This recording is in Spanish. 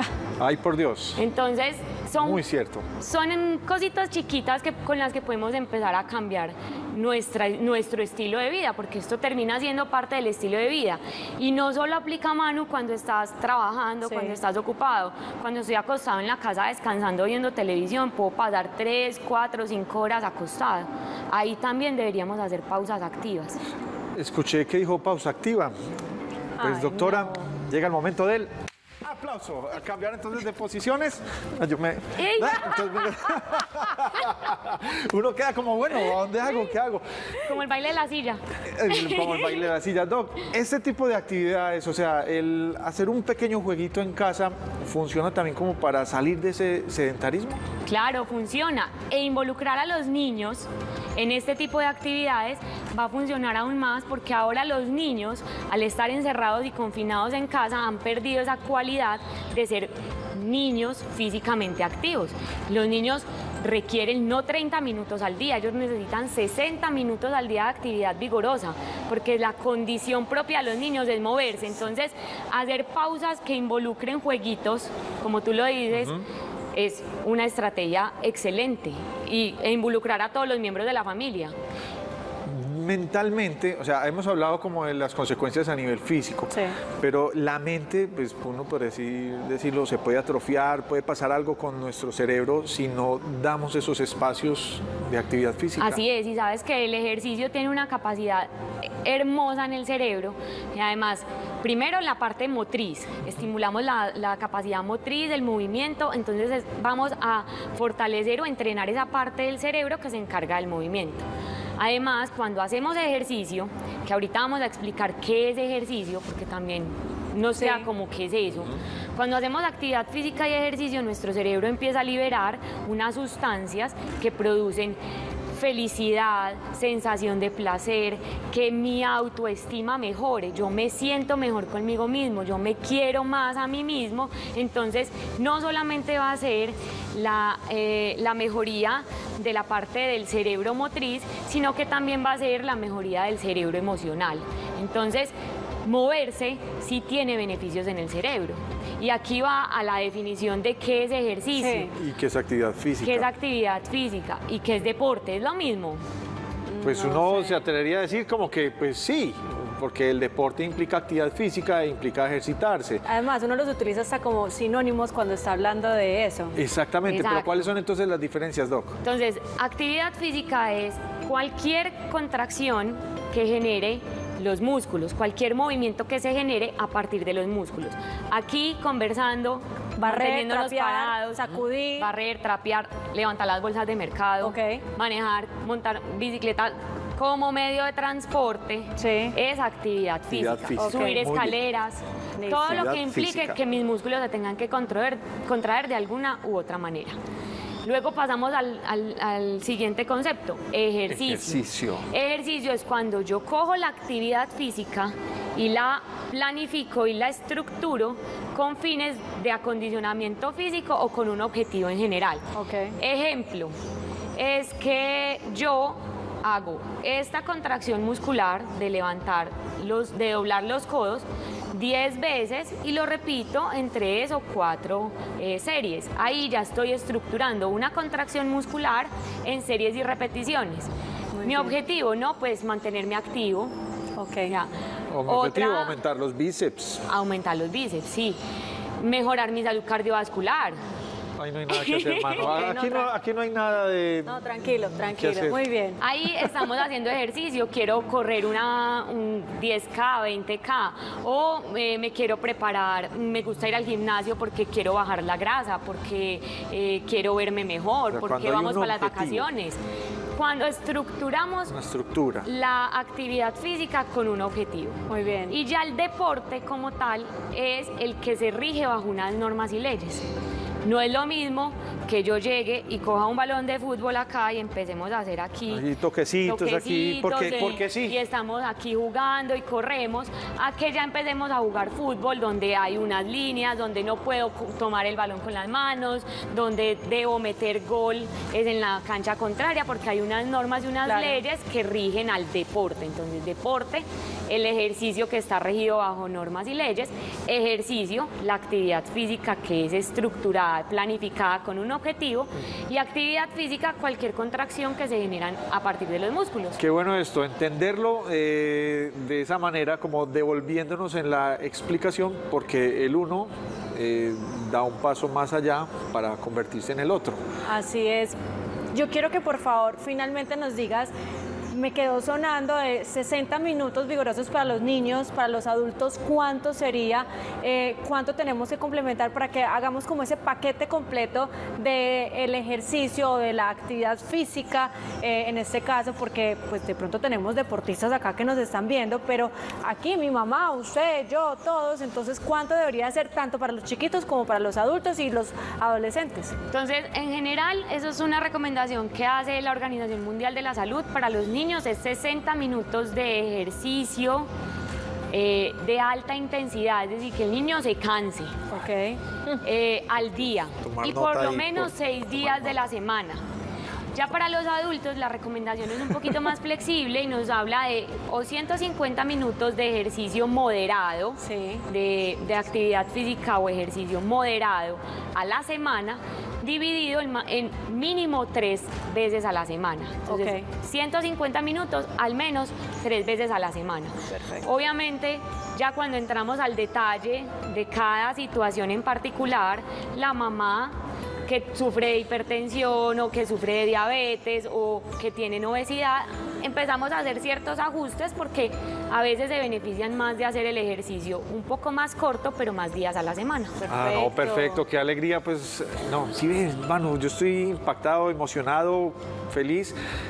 Ay, por Dios. Entonces, son, Muy cierto. son en cositas chiquitas que, con las que podemos empezar a cambiar nuestra, nuestro estilo de vida, porque esto termina siendo parte del estilo de vida. Y no solo aplica Manu cuando estás trabajando, Sí. cuando estás ocupado, cuando estoy acostado en la casa descansando viendo televisión, puedo pasar tres, cuatro, cinco horas acostado. Ahí también deberíamos hacer pausas activas. Escuché que dijo pausa activa. Pues Ay, doctora, no. llega el momento del aplauso. A cambiar entonces de posiciones. Ah, Yo me... ¡Ey! Entonces, Uno queda como, bueno, ¿a dónde hago? ¿Qué hago? Como el baile de la silla. El- como el baile de la silla. Doc, este tipo de actividades, o sea, el hacer un pequeño jueguito en casa, ¿funciona también como para salir de ese sedentarismo? Claro, funciona. E involucrar a los niños en este tipo de actividades va a funcionar aún más porque ahora los niños, al estar encerrados y confinados en casa, han perdido esa cualidad de ser niños físicamente activos. Los niños requieren no 30 minutos al día, ellos necesitan 60 minutos al día de actividad vigorosa, porque la condición propia de los niños es moverse. Entonces, hacer pausas que involucren jueguitos, como tú lo dices, es una estrategia excelente y, e involucrar a todos los miembros de la familia. Mentalmente, o sea, hemos hablado como de las consecuencias a nivel físico, Sí. pero la mente, pues uno por decir, decirlo, se puede atrofiar, puede pasar algo con nuestro cerebro si no damos esos espacios de actividad física. Así es, y sabes que el ejercicio tiene una capacidad hermosa en el cerebro y además, primero la parte motriz, estimulamos la, la capacidad motriz del movimiento, entonces es- vamos a fortalecer o entrenar esa parte del cerebro que se encarga del movimiento. Además, cuando hacemos ejercicio, que ahorita vamos a explicar qué es ejercicio, porque también no sea Sí. como qué es eso. Cuando hacemos actividad física y ejercicio, nuestro cerebro empieza a liberar unas sustancias que producen felicidad, sensación de placer, que mi autoestima mejore, yo me siento mejor conmigo mismo, yo me quiero más a mí mismo, entonces no solamente va a ser la, eh, la mejoría de la parte del cerebro motriz, sino que también va a ser la mejoría del cerebro emocional. Entonces, moverse sí tiene beneficios en el cerebro. Y aquí va a la definición de qué es ejercicio. Sí. Y que es actividad física. ¿Qué es actividad física y qué es deporte? Es lo mismo. Pues uno se atrevería a decir como que, pues sí, porque el deporte implica actividad física e implica ejercitarse. Además, uno los utiliza hasta como sinónimos cuando está hablando de eso. Exactamente, pero. ¿cuáles son entonces las diferencias, Doc? Entonces, actividad física es cualquier contracción que genere los músculos, cualquier movimiento que se genere a partir de los músculos. Aquí conversando, Barrer, trapear, parados, sacudir. barrer, trapear, levantar las bolsas de mercado, Ok. manejar, montar bicicleta como medio de transporte, Sí. es actividad, Actividad física. Subir escaleras, todo lo que implique física. que mis músculos se tengan que contraer, contraer de alguna u otra manera. Luego pasamos al, al- al siguiente concepto, ejercicio. Ejercicio. Ejercicio es cuando yo cojo la actividad física y la planifico y la estructuro con fines de acondicionamiento físico o con un objetivo en general. Ok. Ejemplo, es que yo hago esta contracción muscular de levantar los, de doblar los codos 10 veces y lo repito en 3 o 4 series. Ahí ya estoy estructurando una contracción muscular en series y repeticiones. Muy Mi bien. objetivo, ¿no? Pues mantenerme activo. Ok. Ya. Objetivo, Otra- aumentar los bíceps. Aumentar los bíceps, sí. mejorar mi salud cardiovascular. Ahí no hay nada que hacer, hermano. Aquí no, aquí no hay nada de... No, tranquilo, tranquilo. Muy bien. Ahí estamos haciendo ejercicio. Quiero correr una un 10K, 20K. O eh, me quiero preparar, me gusta ir al gimnasio porque quiero bajar la grasa, porque eh, quiero verme mejor, porque vamos para las vacaciones cuando estructuramos Una estructura. la actividad física con un objetivo. Muy bien. Y ya el deporte como tal es el que se rige bajo unas normas y leyes. No es lo mismo que yo llegue y coja un balón de fútbol acá y empecemos a hacer aquí. Ahí toquecitos, aquí, porque, y, porque sí. Y estamos aquí jugando y corremos, a que ya empecemos a jugar fútbol donde hay unas líneas, donde no puedo tomar el balón con las manos, donde debo meter gol es en la cancha contraria, porque hay unas normas y unas leyes que rigen al deporte. Entonces, deporte, el ejercicio que está regido bajo normas y leyes, ejercicio, la actividad física que es estructurada planificada con un objetivo y actividad física, cualquier contracción que se generan a partir de los músculos. Qué bueno esto, entenderlo eh, de esa manera, como devolviéndonos en la explicación, porque el uno eh, da un paso más allá para convertirse en el otro. Así es. Yo quiero que por favor finalmente nos digas me quedó sonando de 60 minutos vigorosos para los niños, para los adultos, ¿cuánto sería? Eh, ¿Cuánto tenemos que complementar para que hagamos como ese paquete completo del ejercicio o de la actividad física eh, en este caso? Porque pues de pronto tenemos deportistas acá que nos están viendo, pero aquí mi mamá, usted, yo, todos, entonces ¿cuánto debería ser tanto para los chiquitos como para los adultos y los adolescentes? Entonces, en general, eso es una recomendación que hace la Organización Mundial de la Salud para los niños es 60 minutos de ejercicio eh, de alta intensidad, es decir, que el niño se canse eh, al día y por lo menos seis días de la semana. Ya para los adultos la recomendación es un poquito más flexible y nos habla de o 150 minutos de ejercicio moderado, de, de, actividad física o ejercicio moderado a la semana, dividido en, mínimo tres veces a la semana. Entonces, 150 minutos al menos tres veces a la semana. Obviamente, ya cuando entramos al detalle de cada situación en particular, la mamá que sufre de hipertensión o que sufre de diabetes o que tiene obesidad, empezamos a hacer ciertos ajustes porque a veces se benefician más de hacer el ejercicio un poco más corto, pero más días a la semana. Perfecto. Ah, no, perfecto, qué alegría, pues, no, sí, hermano, yo estoy impactado, emocionado, feliz